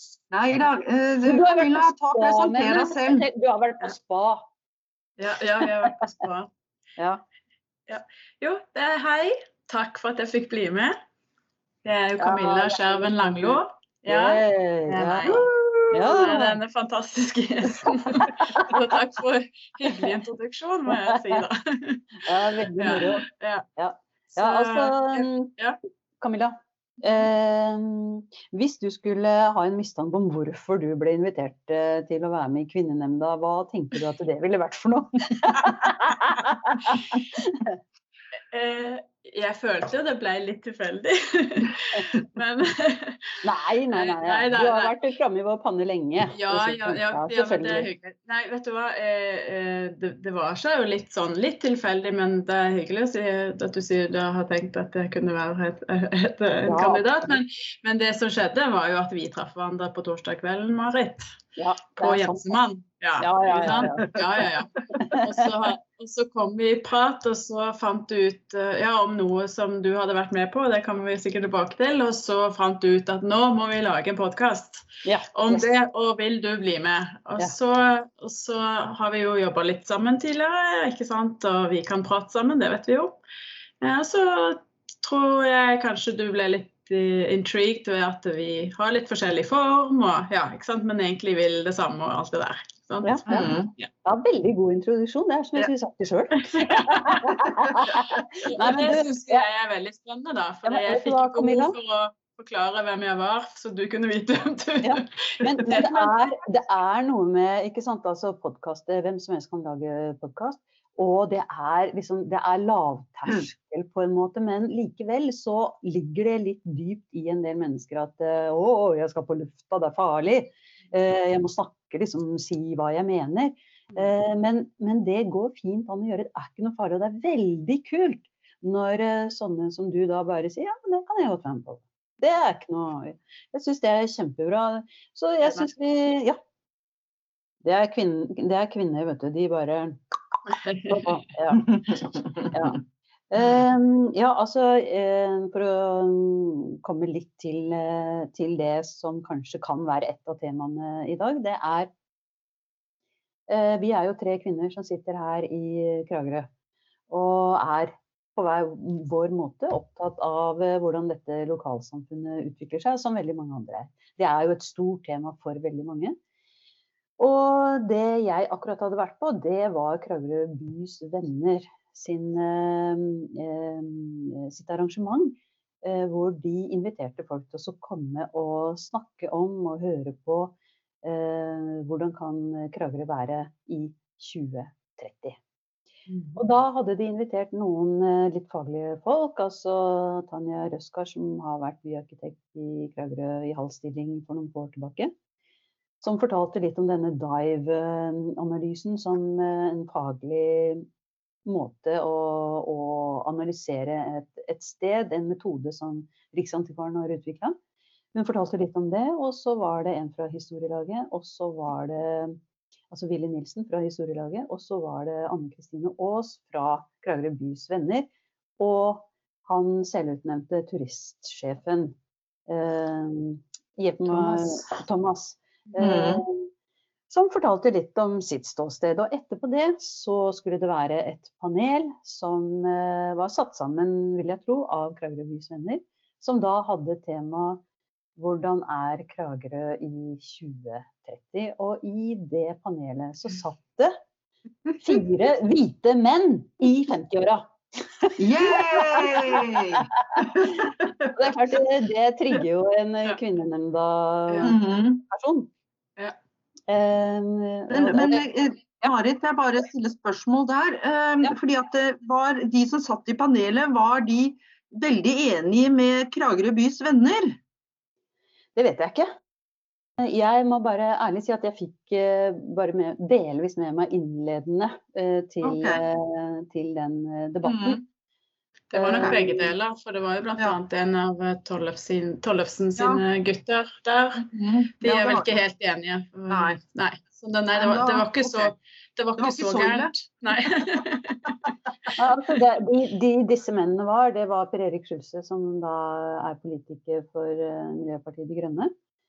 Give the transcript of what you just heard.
Nei da, Men du har vært på spa deg selv. Du har vært på spa. Ja, ja, jeg har vært på spa. Ja. Jo, det er hei. Takk for at jeg fikk bli med. Det er jo Camilla er Skjerven Langlo. Ja, Ja, denne fantastiske gjesten. Så takk for hyggelig introduksjon, må jeg si da. ja, veldig moro. Ja. Ja. Altså. Camilla. Eh, hvis du skulle ha en mistanke om hvorfor du ble invitert eh, til å være med i Kvinnenemnda, hva tenker du at det ville vært for noe? eh, jeg følte jo det ble litt tilfeldig. Men Nei, nei, nei. Nei, Du har vært framme i vår panne lenge. Ja, si ja, ja, sånn. ja, men det er hyggelig. Nei, vet du hva. Eh, eh, det, det var seg jo litt sånn litt tilfeldig, men det er hyggelig å si at du sier du har tenkt at jeg kunne være et, et, en kandidat. Men, men det som skjedde, var jo at vi traff hverandre på torsdag kvelden, Marit. Ja, På. Jensemann. Ja, Ja, ja. Og så, og så kom vi i prat, og så fant du ut eh, ja, om noe som du hadde vært med på. Det kommer vi sikkert tilbake til. Og så fant du ut at nå må vi lage en podkast Ja, om det, og vil du bli med? Og, så, og så har vi jo jobba litt sammen tidligere, ikke sant? og vi kan prate sammen, det vet vi jo. Ja, så tror jeg kanskje du ble litt intrigued ved at vi har litt forskjellig form, og, ja, ikke sant? men egentlig vil det samme og alt det der. Sant? Ja, ja. Mm. Ja. Ja, veldig god introduksjon. Det er som jeg skulle sagt det sjøl. Nei, men det syns jeg er veldig spennende, da. For jeg fikk hva, behov for å forklare hvem jeg var, så du kunne vite hvem du Ja, Men, men det, er, det er noe med ikke sant, altså podkast Hvem som helst kan lage podkast. Og det er, liksom, det er lavterskel på en måte, men likevel så ligger det litt dypt i en del mennesker at eh, å, jeg skal på lufta, det er farlig. Eh, Jeg må snakke, liksom si hva jeg mener. Eh, Men, men det går fint an å gjøre, det er ikke noe farlig. Og det er veldig kult når sånne som du da bare sier ja, men det kan jeg godt være med på. Det er ikke noe Jeg syns det er kjempebra. Så jeg syns vi Ja. Det er, kvinn, det er kvinner, vet du. De bare. Ja. ja. Um, ja, altså um, For å mm, komme litt til, uh, til det som kanskje kan være et av temaene i dag, det er uh, Vi er jo tre kvinner som sitter her i Kragerø og er på hver vår måte opptatt av uh, hvordan dette lokalsamfunnet utvikler seg, som veldig mange andre. Det er jo et stort tema for veldig mange. Og det jeg akkurat hadde vært på, det var Kragerø bys venner sin, eh, eh, sitt arrangement. eh, hvor de inviterte folk til å komme og snakke om og høre på eh, hvordan kan Kragerø være i 2030. Og da hadde de invitert noen eh, litt faglige folk, altså Tanja Røskar som har vært byarkitekt i Kragerø i halv stilling for noen år tilbake. Som fortalte litt om denne dive-analysen som eh, en faglig måte å, å analysere et, et sted, en metode som Riksantikvaren har utvikla. Hun fortalte litt om det, og så var det en fra historielaget, og så var det altså Willy Nilsen fra historielaget, og så var det Anne Kristine Aas fra Kragerø bys venner, og han selvutnevnte turistsjefen eh, Thomas. Thomas eh, som fortalte litt om sitt ståsted. Og etterpå det så skulle det være et panel som eh, var satt sammen, vil jeg tro, av Kragerø bys venner, som da hadde tema 'Hvordan er Kragerø i 2030?' Og i det panelet så satt det fire hvite menn i 50-åra. Det er klart, det, det trigger jo en Ja. kvinnenemnda-person. Mhm. Ja. Um, Men, men eh, Marit, jeg bare stiller spørsmål der. Ja. Fordi at det var De som satt i panelet, var de veldig enige med Kragerø bys venner? Det vet jeg ikke. Jeg må bare ærlig si at jeg fikk eh, bare med, delvis med meg innledende eh, til, Ok. eh, til den debatten. debatten. Det var nok Eh, begge deler, for det var jo bl.a. Ja. en av Tollefsen, Tollefsen sine Ja. gutter der. Mhm. De Ja, er vel ikke helt enige. Nei. Nei. Så det, nei, det, var, det var ikke så det var Det var ikke så så gærent. Nei. Ja, altså det, de, de disse mennene var, det var Per Erik Skjulse, som da er politiker for eh, Miljøpartiet De Grønne.